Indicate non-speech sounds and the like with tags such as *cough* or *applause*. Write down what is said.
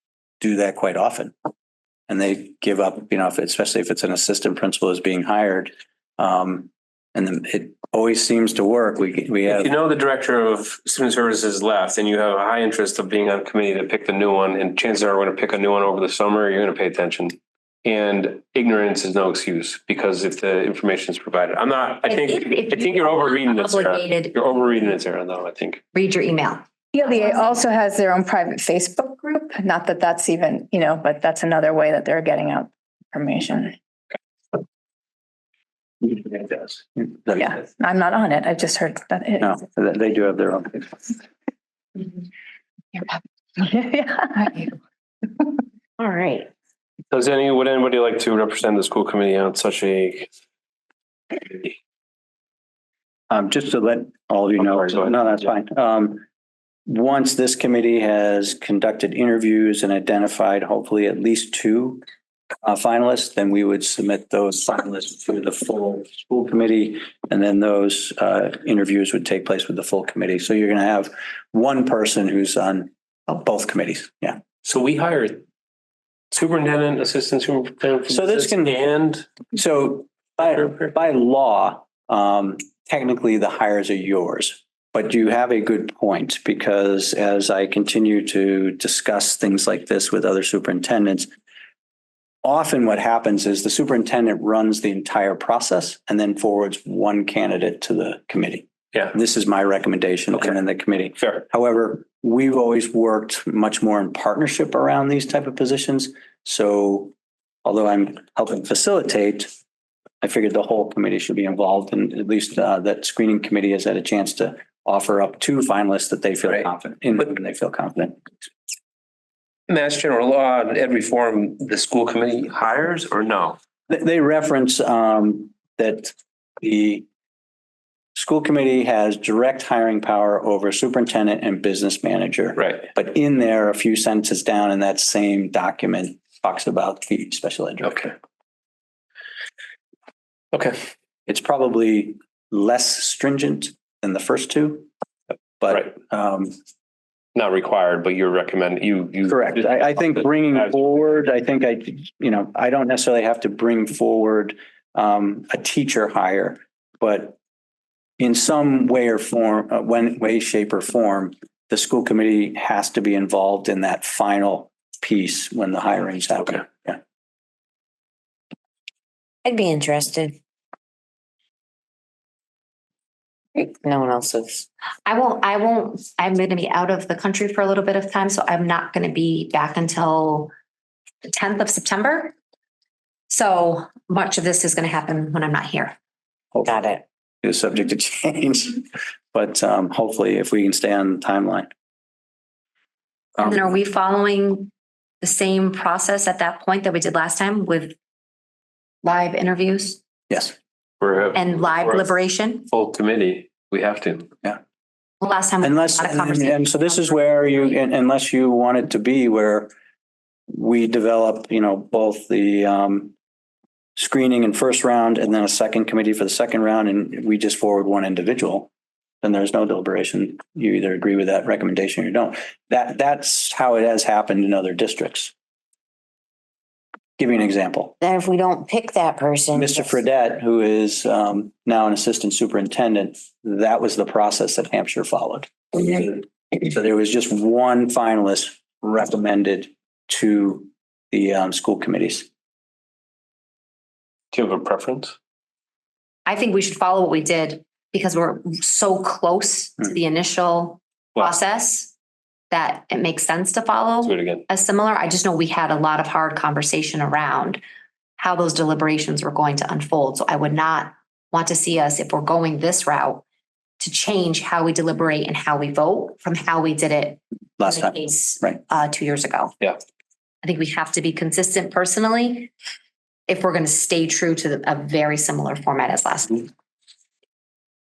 do that quite often. And they give up, you know, if, especially if it's an assistant principal is being hired. Um, and then it always seems to work. We, we If have, you know the director of student services left and you have a high interest of being on committee to pick the new one, and chances are we're gonna pick a new one over the summer, you're gonna pay attention. And ignorance is no excuse because if the information is provided, I'm not, I think, I think you're overreading it, Sarah. Obligated, You're overreading it, Sarah, though, I think. read your email. PLEA also has their own private Facebook group. Not that that's even, you know, but that's another way that they're getting out information. It does. Yeah, I'm not on it. I just heard that. it no, is. *laughs* they they do have their own. Yeah. All right. Does any, would anybody like to represent the school committee on such a? Um, just to let all of you know, I'm sorry, go no, ahead. that's fine. Um, once this committee has conducted interviews and identified hopefully at least two uh, finalists, then we would submit those finalists to the full school committee. And then those, uh, interviews would take place with the full committee. So you're going to have one person who's on uh, both committees. Yeah. So we hired superintendent, assistant superintendent. So this can- And. So by, by law, um, technically the hires are yours. But you have a good point because as I continue to discuss things like this with other superintendents, often what happens is the superintendent runs the entire process and then forwards one candidate to the committee. Yeah. This is my recommendation Okay. and then the committee. Fair. However, we've always worked much more in partnership around these type of positions. So although I'm helping facilitate, I figured the whole committee should be involved and at least uh, that screening committee has had a chance to offer up two finalists that they feel Right. confident, in But- when they feel confident. Mass general law, in every form, the school committee hires or no? They, they reference um, that the school committee has direct hiring power over superintendent and business manager. Right. But in there, a few sentences down in that same document talks about the special ed. director. Okay. Okay. It's probably less stringent than the first two. But um, Not required, but you recommend, you, you. correct, I, I think bringing forward, I think I, you know, I don't necessarily have to bring forward um, a teacher hire, but in some way or form, uh, when way, shape or form, the school committee has to be involved in that final piece when the hiring's happening. Okay. Yeah. I'd be interested. Great. No one else is. I won't, I won't, I'm going to be out of the country for a little bit of time, so I'm not going to be back until the tenth of September. So much of this is going to happen when I'm not here. Got it. is subject to change. But um, hopefully, if we can stay on the timeline. And then Um, are we following the same process at that point that we did last time with live interviews Yes, We're a and live Or- deliberation? full committee. We have to. Well, Last time. we had a unless, lot of and conversation. and so this is where you, un- unless you want it to be where we develop, you know, both the um, screening and first round and then a second committee for the second round and we just forward one individual, then there's no deliberation. You either agree with that recommendation or you don't. That, that's how it has happened in other districts. Give you an example. Then if we don't pick that person. Mr. Fredette, who is um, now an assistant superintendent, that was the process that Hampshire followed. Mhm. So there was just one finalist recommended to the um, school committees. Do you have a preference? I think we should follow what we did because we're so close to the initial Well, process that it makes sense to let's Do follow it again. a similar. I just know we had a lot of hard conversation around how those deliberations were going to unfold. So I would not want to see us, if we're going this route, to change how we deliberate and how we vote from how we did it Last the time, case, right. Uh, two years ago. Yeah. I think we have to be consistent personally if we're going to stay true to the- a very similar format as last.